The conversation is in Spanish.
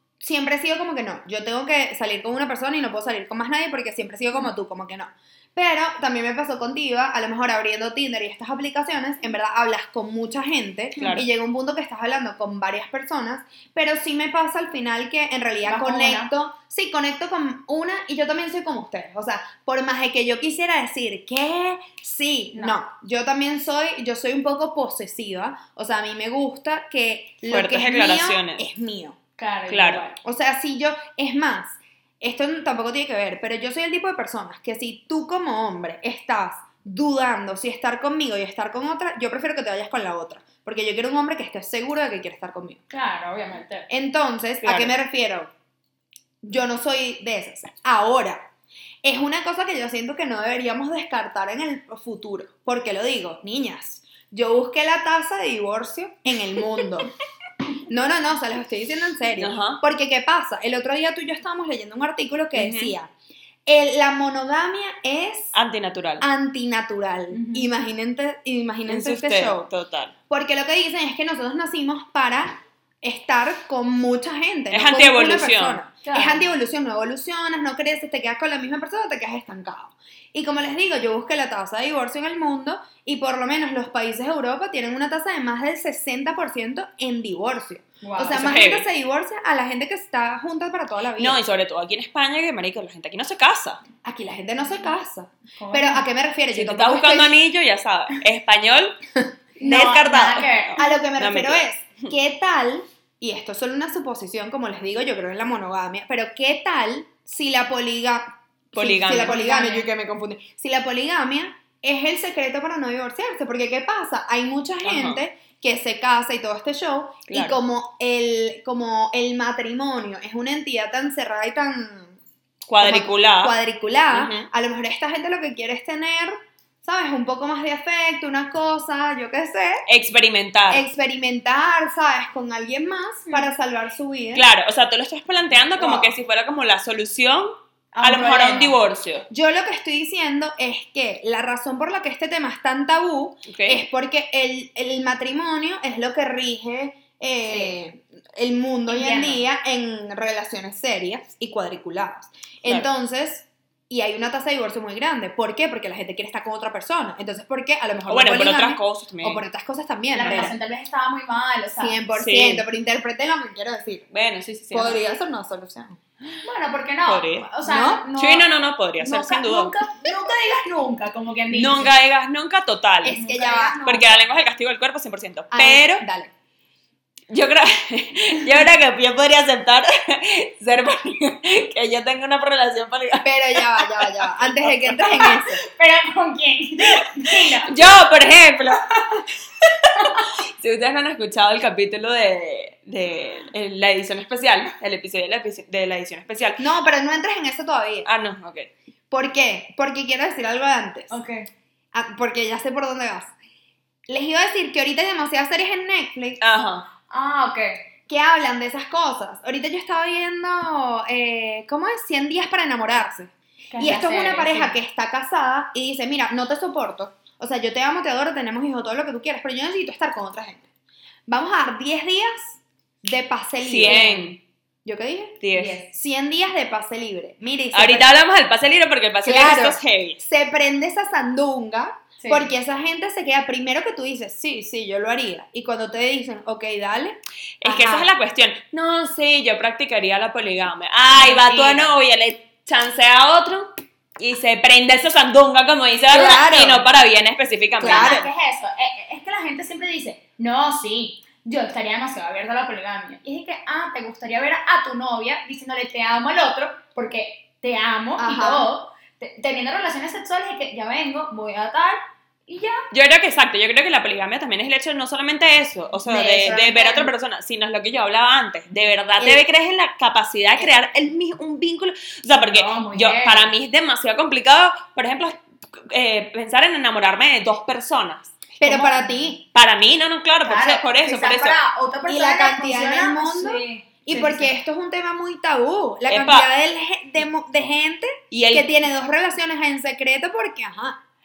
siempre he sido como que no, yo tengo que salir con una persona y no puedo salir con más nadie porque siempre he sido como tú, como que no. Pero también me pasó con Tiva, a lo mejor abriendo Tinder y estas aplicaciones, en verdad hablas con mucha gente Claro. y llega un punto que estás hablando con varias personas, pero sí me pasa al final que en realidad Vas con conecto, sí, conecto con una y yo también soy como ustedes, o sea, por más de que yo quisiera decir que sí, No. no. yo también soy, yo soy un poco posesiva, o sea, a mí me gusta que lo Fuertes que es declaraciones. mío es mío. Claro, Claro. igual. O sea, si yo, es más, esto n- tampoco tiene que ver, pero yo soy el tipo de personas que si tú como hombre estás dudando si estar conmigo y estar con otra, yo prefiero que te vayas con la otra, porque yo quiero un hombre que esté seguro de que quiere estar conmigo. Claro, obviamente. Entonces, ¿a Claro. qué me refiero? Yo no soy de esas. Ahora, es una cosa que yo siento que no deberíamos descartar en el futuro. ¿Por qué lo digo? Niñas, yo busqué la tasa de divorcio en el mundo. No, no, no, se los estoy diciendo en serio. Ajá. Porque, ¿qué pasa? El otro día tú y yo estábamos leyendo un artículo que Ujú. decía, "El- la monogamia es Antinatural. antinatural. Ujú. Imagínense, imagínense Ah. Piense Ah, este usted, show. Total. Porque lo que dicen es que nosotros nacimos para estar con mucha gente. Es no con antievolución. una persona. Claro. Es antievolución, no evolucionas, no creces, te quedas con la misma persona, te quedas estancado. Y como les digo, yo busqué la tasa de divorcio en el mundo y por lo menos los países de Europa tienen una tasa de más del 60% en divorcio. Wow. o sea, eso más es gente heavy. se divorcia a la gente que está junta para toda la vida. No, y sobre todo aquí en España, que marico, la gente aquí no se casa. Aquí la gente no se casa. ¿cómo Pero es? ¿a qué me refiero? Si tú estás tampoco buscando estoy- anillo, ya sabes. Español, No, descartado. nada que ver. A lo que me No, refiero mentira. es, ¿qué tal? y esto es solo una suposición, como les digo, yo creo en la monogamia, pero ¿qué tal si la poliga... si- Poligamia. Si, la poligamia, yo que me confundí. Si la poligamia es el secreto para no divorciarse, porque ¿qué pasa? Hay mucha gente que se casa y todo este show, y Claro. como el, como el matrimonio es una entidad tan cerrada y tan Cuadriculada. cuadriculada, Ah, Ujú. a lo mejor esta gente lo que quiere es tener, ¿sabes? Un poco más de afecto, una cosa, yo qué sé Experimentar. experimentar, ¿sabes? Con alguien más para salvar su vida. Mm. Claro, o sea, tú lo estás planteando como Wow. que si fuera como la solución A a, un lo mejor a problema. un divorcio. Yo lo que estoy diciendo es que la razón por la que este tema es tan tabú ¿ok? es porque el, el matrimonio es lo que rige eh, el mundo hoy en Entiendo. día en relaciones serias y cuadriculadas. Claro. Entonces, y hay una tasa de divorcio muy grande. ¿Por qué? Porque la gente quiere estar con otra persona. Entonces, ¿por qué? A lo mejor o bueno, la por otras poligamia- cosas también. O por otras cosas también. La pero relación tal vez estaba muy mal, o sea. 100%, Sí. pero interpreten lo que quiero decir. Bueno, sí, sí, sí. Podría ser una solución. Bueno, ¿por qué no? Podría. O sea, ¿No? no. Sí, no, no, no, podría ser, nunca, sin duda. nunca, nunca digas nunca, como quien dice. Nunca digas nunca total. Es que Nunca ya digas va, nunca. Porque la lengua es el castigo del cuerpo 100%. A ver, pero Dale. yo creo, yo creo que yo podría aceptar ser poli- que yo tenga una relación poligámica. Pero ya va, ya va, ya va. Antes de que entres en eso. Pero ¿con quién? Dilo. Yo, por ejemplo, si ustedes no han escuchado el capítulo de, de- eh, la edición especial, el episodio de la, epici- de la edición especial. No, pero no entres en eso todavía. Ah, no, ok. ¿Por qué? Porque quiero decir algo de antes. Ok. Ah, Porque ya sé por dónde vas. Les iba a decir que ahorita hay demasiadas series en Netflix Ajá. Ah, ok. que hablan de esas cosas. Ahorita yo estaba viendo, eh, ¿cómo es? 100 días para enamorarse. Y esto es una pareja que está casada y dice, mira, no te soporto. O sea, yo te amo, te adoro, tenemos hijos, todo lo que tú quieras, pero yo necesito estar con otra gente. Vamos a dar 10 días de pase libre. 100. ¿Yo qué dije? 10. 100 días de pase libre. Mire, y se Ahorita hablamos del pase libre porque el pase Claro. libre esto es heavy. pre- se prende esa sandunga Sí. porque esa gente se queda primero que tú dices, sí, sí, yo lo haría. Y cuando te dicen, ok, dale, Es que Ajá. esa es la cuestión. No, sí, yo practicaría la poligamia. Ay, va tu Mentira. novia, le chancea a otro y se prende esa sandunga, como dice Claro. Bárbara, y no para bien específicamente. Claro. Claro. ¿Qué es eso? Eh, Es que la gente siempre dice, no, sí, yo estaría demasiado abierta a la poligamia. Y es que, ah, te gustaría ver a tu novia diciéndole te amo al otro, porque te amo y Ajá. todo, te- teniendo relaciones sexuales y que ya vengo, voy a tal, y ya. Yo creo que exacto, yo creo que la poligamia también es el hecho de no solamente eso, o sea, De de, solamente- de ver a otra persona, sino es lo que yo hablaba antes. De verdad, te Eh. crees en la capacidad de crear el, mi- un vínculo. O sea, porque No, muy yo, bien. para mí es demasiado complicado, por ejemplo, eh, pensar en enamorarme de dos personas. pero ¿Cómo? para ti. Para mí, no, no, claro, por Claro, eso, por eso. quizás Por eso. para otra Y la persona cantidad en el funciona, mundo, sí, Y sí, porque sí. esto es un tema muy tabú. La Epa. cantidad de, le- de mo- de gente Y el que tiene dos relaciones en secreto porque, ajá.